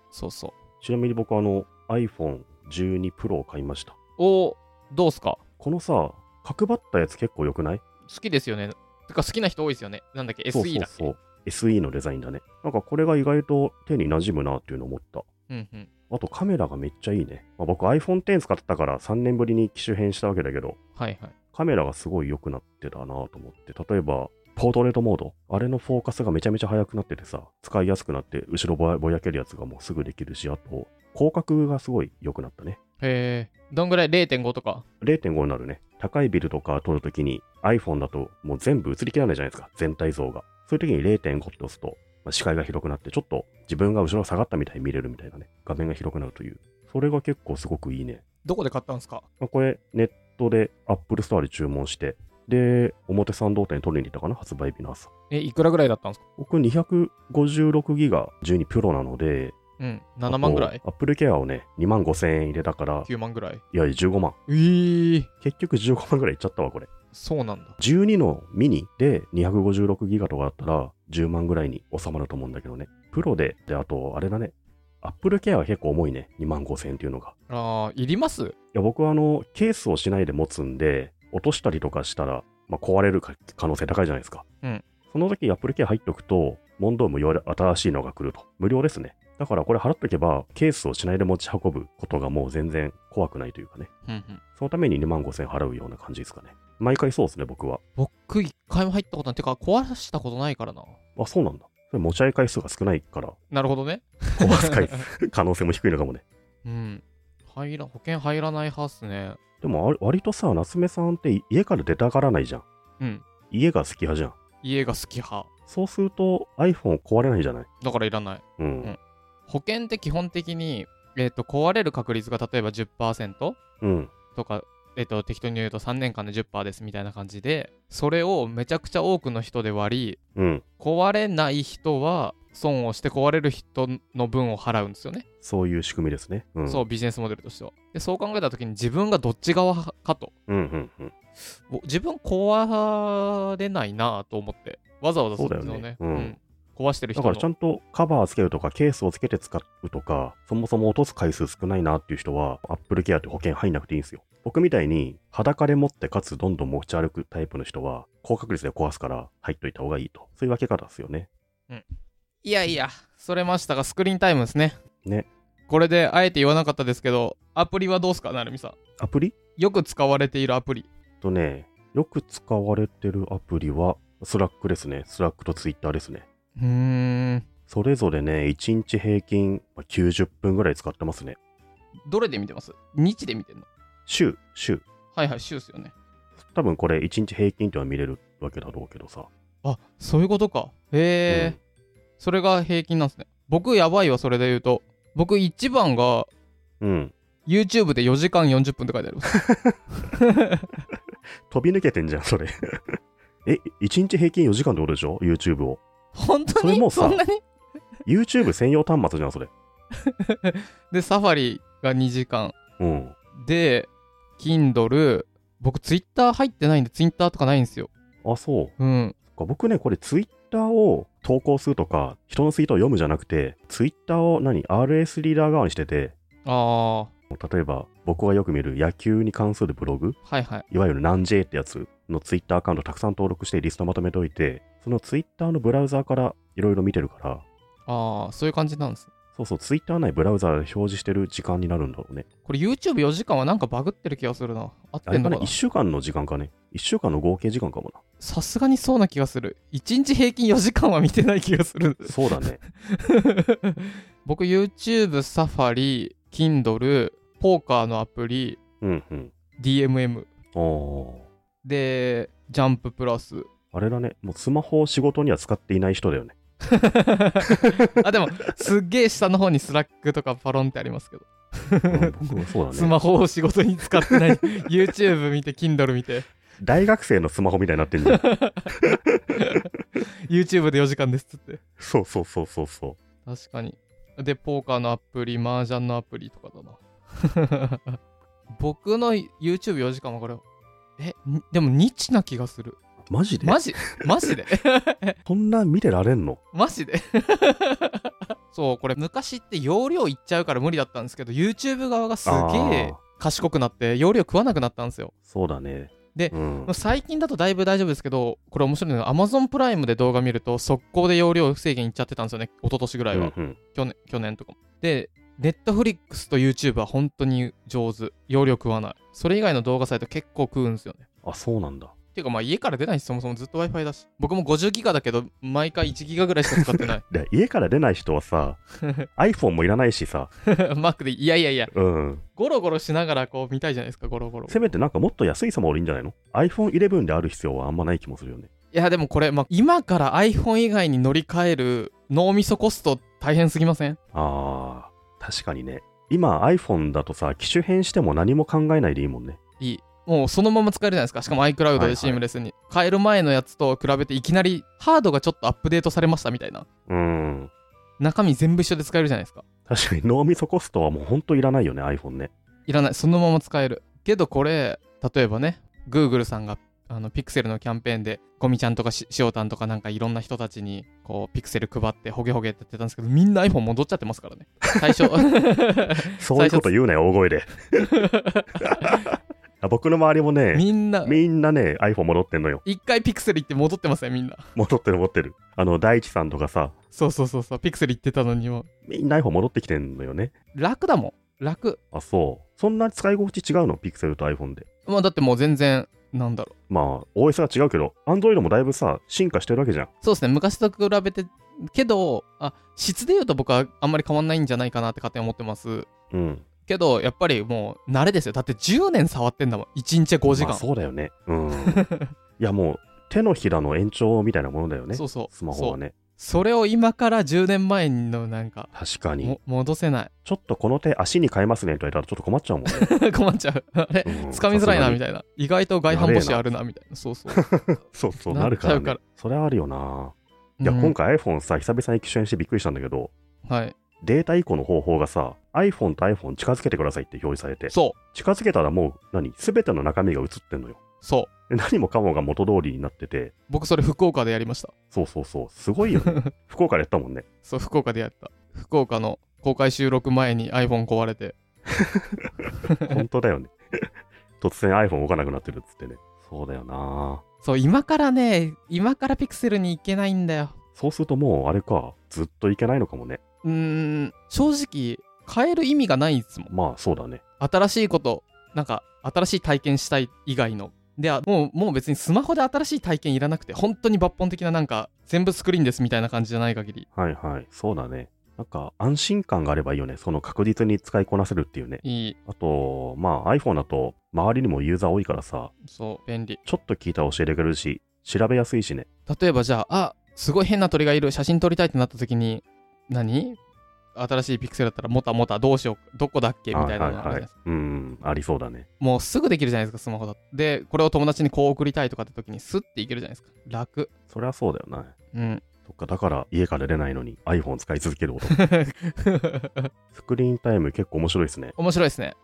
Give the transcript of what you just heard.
そうそう。ちなみに僕、あの、iPhone12 Pro を買いました。おーどうすかこのさ、角張ったやつ結構良くない好きですよね。てか好きな人多いですよね。なんだっけ、そう SE だっけ。そうそう。SE のデザインだね。なんかこれが意外と手に馴染むなっていうのを思った。うんうん。あとカメラがめっちゃいいね。まあ、僕 iPhone X 使ってたから3年ぶりに機種変したわけだけど、はいはい。カメラがすごい良くなってたなと思って、例えば、ポートレートモード。あれのフォーカスがめちゃめちゃ速くなっててさ、使いやすくなって、後ろぼやぼやけるやつがもうすぐできるし、あと、広角がすごい良くなったね。へえ。どんぐらい ?0.5 とか。 0.5になるね。高いビルとか撮るときに iPhone だともう全部映りきらないじゃないですか。全体像が。そういうときに0.5って押すと、まあ視界が広くなって、ちょっと自分が後ろが下がったみたいに見れるみたいなね。画面が広くなるという。それが結構すごくいいね。どこで買ったんですかまあこれ、ネットで Apple Store で注文して、で、表参道店に取りに行ったかな発売日の朝。え、いくらぐらいだったんですか僕 256GB12 プロなので、うん。7万ぐらい ?Apple Care をね、2万5千円入れたから、 ?9 万ぐらい。いや、15万。えー、結局15万ぐらいいっちゃったわ、これ。そうなんだ。 12のミニで256ギガとかだったら10万ぐらいに収まると思うんだけどね。プロで、で、あと、あれだね。アップルケアは結構重いね。2万5千円っていうのが。あー、いりますいや、僕はあの、ケースをしないで持つんで、落としたりとかしたら、まあ、壊れるか可能性高いじゃないですか。うんその時、アップルケア入っとくと、問答無用で新しいのが来ると。無料ですね。だからこれ払っとけば、ケースをしないで持ち運ぶことがもう全然怖くないというかね。うんうん。そのために2万5千円払うような感じですかね。毎回そうですね、僕は。僕、一回も入ったことない。てか、壊したことないからな。あ、そうなんだ。それ持ち上げ回数が少な いから、なるほどね。壊す回数可能性も低いのかもね。うん。入ら、保険入らない派っすね。でもあ、割とさ、夏目さんって家から出たがらないじゃん。うん。家が好き派じゃん。家が好き派。そうすると iPhone 壊れないじゃない。だからいらない。うん。うん保険って基本的に、えっ、と、壊れる確率が例えば10%うん。とか、えっと、適当に言うと3年間で10%ですみたいな感じでそれをめちゃくちゃ多くの人で割りうん。壊れない人は損をして壊れる人の分を払うんですよね、そういう仕組みですね。うん。。そううビジネスモデルとしてはでそう考えた時に自分がどっち側かとうんうんうん。お自分壊れないなと思ってわざわざそっちそうだのよねねうん壊してるだ人かのらちゃんとカバーつけるとか、ケースをつけて使うとか、そもそも落とす回数少ないなっていう人は、Apple Care って保険入んなくていいんですよ。僕みたいに裸で持ってかつどんどん持ち歩くタイプの人は、高確率で壊すから入っといた方がいいと。そういう分け方ですよね。いやいやそれましたがスクリーンタイムですねねこれであえて言わなかったですけどアプリはどうすかなるみさんアプリよく使われているアプリえっとね、よく使われてるアプリは、スラックですね。スラックとツイッターですね。うーんそれぞれね、1日平均まあ90分ぐらい使ってますね。どれで見てます日で見てんの週、週。はいはい、週っすよね。多分これ1日平均っていうのは見れるわけだろうけどさ。あ、そういうことか。へえ、それが平均なんですね。僕、やばいわ、それで言うと。僕、一番がうん。 YouTube で4時間40分って書いてあります。飛び抜けてんじゃん、それ。 え、1日平均4時間ってことでしょ ?YouTube を。 本当それもにうそさんなに YouTube 専用端末じゃん、それ。で、サファリが2時間。うん。で、Kindle、僕 Twitter 入ってないんで Twitter とかないんですよ。あ、そう。うん。そっか僕ね、これ Twitter を投稿するとか、人のツイートを読むじゃなくて、Twitter を何 ?RS リーダー側にしてて、あ例えば僕がよく見る野球に関するブログ、ー、はいはい。いわゆるなん J ってやつの Twitter アカウントたくさん登録してリストまとめておいて、その Twitter のブラウザーからいろいろ見てるから、あー、そういう感じなんです。そうそう、Twitter 内ブラウザーで表示してる時間になるんだろうね。これ YouTube4 時間はなんかバグってる気がするな。合っあてれんかのね、かな1週間の時間かね。1週間の合計時間かもさすがにそうな気がする。1日平均4時間は見てない気がする。な。そう だね。僕 YouTube、サファリ、Kindle、ポーカーのアプリ、うんうん。 DMM あーで、ジャンププラ ス。あれだね。もうスマホを仕事には使っていない人だ よね。あ、でも、すっげえ下の方にスラックとかパロンってありますけど。うん僕もそうだね。スマホを仕事に使ってない。YouTube 見て、Kindle 見て、大学生のスマホみたいになって んじゃん。 YouTube で4時間ですっつって。そうそうそうそうそ確かに。で、ポーカーのアプリ、麻雀のアプリとかだな。 僕の YouTube4 時間はこれ、え、にでもニッチな気がする。う。マジでマジマジでそんな見てられんのマジで そうこれ昔って容量いっちゃうから無理だったんですけど YouTube 側がすげえあー賢くなって容量食わなくなったんですよそうだね。でうんもう、最近だとだいぶ大丈夫ですけどこれ面白いのが Amazon プライムで動画見ると速攻で容量制限いっちゃってたんですよね一昨年ぐらいは、うんうん去年去年とかもで Netflix と YouTube は本当に上手容量食わないそれ以外の動画サイト結構食うんですよねあ、そうなんだ。ていうかまあ家から出ないしそもそもずっと Wi-Fi だし僕も50ギガだけど毎回1ギガぐらいしか使ってない で家から出ない人はさ、iPhone もいらないしさ、 Mac でいやいやいやうん。ゴロゴロしながらこう見たいじゃないですか、ゴロゴロ。いせめてなんかもっと安いスマホでいいんじゃないの ?iPhone11 である必要はあんまない気もするよね。や、でもこれ、まあ、今から iPhone 以外に乗り換える脳みそコスト大変すぎませんあー、確かにね。今 iPhone だとさ、機種変しても何も考えないでいいもんね。いい。もうそのまま使えるじゃないですか。しかもはい iCloud はでいシームレスに。変える前のやつと比べていきなりハードがちょっとアップデートされましたみたいな。うん。中身全部一緒で使えるじゃないですか。確かに脳みそコストはもうほんといらないよね、iPhone ね。いらない。そのまま使える。けどこれ、例えばね、Google さんがあのピクセルのキャンペーンでゴミちゃんとかししおたんとかなんかいろんな人たちにこうピクセル配ってホゲホゲってやってたんですけどみんな iPhone 戻っちゃってますからね最 初そういうこと言うなよ、大声で。あ僕の周りもね、みんなみんなね、iPhone 戻ってんのよ。一回ピクセル行って戻ってますねみんな戻ってる、戻ってる。あの、大地さんとかさ、そうそうそうそうピクセル行ってたのにもみんな iPhone 戻ってきてんのよね。楽だもん楽あ、そう。そんな使い心地違うの、ピクセルと iPhone で。まあだってもう全然なんだろうまあ、OS が違うけど、Android もだいぶさ、進化してるわけじゃん。そうですね昔と比べてけどあ質で言うと僕はあんまり変わんないんじゃないかなって勝手に思ってますうん。けどやっぱりもう慣れですよだって10年触ってんだもん1日5時間、まあそうだよね。 うん。いや、もう、手のひらの延長みたいなものだよね。そうそうスマホはそうね。それを今から10年前のなんか確かに。も戻せない ちょっとこの手、足に変えますねと言われたらちょっと困っちゃうもんね。困っちゃうあれうん掴みづらいなみさたいな意外と外反母趾あるなみたいなそうそう すがにそうそう、なっちゃうなるから,、ね、からそれはあるよな。いや、今回 iPhone さ、久々に機種変してびっくりしたんだけど、回はいデータ移行の方法がさ、iPhone と iPhone 近づけてくださいって表示されて、そう近づけたらもう、何すべての中身が映ってんのよ。そうで何もかもが元通りになってて、僕それ福岡でやりましたそうそうそう、すごいよ ね。福岡でやったもんね。そう福岡でやった福岡の公開収録前に iPhone 壊れて 本当だよね。突然 iPhone 動かなくなってるっつってね。そうだよなそう今からね今からピクセルに行けないんだよそうするともう、あれか、ずっといけないのかもね。うーん正直変える意味がないですもんまあ、そうだね。新しいことなんか新しい体験したい以外のであもうもう別にスマホで新しい体験いらなくて本当に抜本的ななんか全部スクリーンですみたいな感じじゃない限りはいはい、そうだね。なんか、安心感があればいいよね。その確実に使いこなせるっていうね。いいあと、まあ iPhone だと周りにもユーザー多いからさ、そう便利ちょっと聞いたら教えてくれるし、調べやすいしね。例えばじゃああすごい変な鳥がいる写真撮りたいってなった時に何新しいピクセルだったら、もたもたどうしよう、どこだっけみたいなのがあるじゃないですか。うん、ありそうだね。もうすぐできるじゃないですか、スマホだと。で、これを友達にこう送りたいとかって時に、スッていけるじゃないですか。楽。そりゃそうだよな。 うん。そっか、だから家から出ないのに iPhone 使い続ける男。スクリーンタイム結構面白いですね。面白いですね。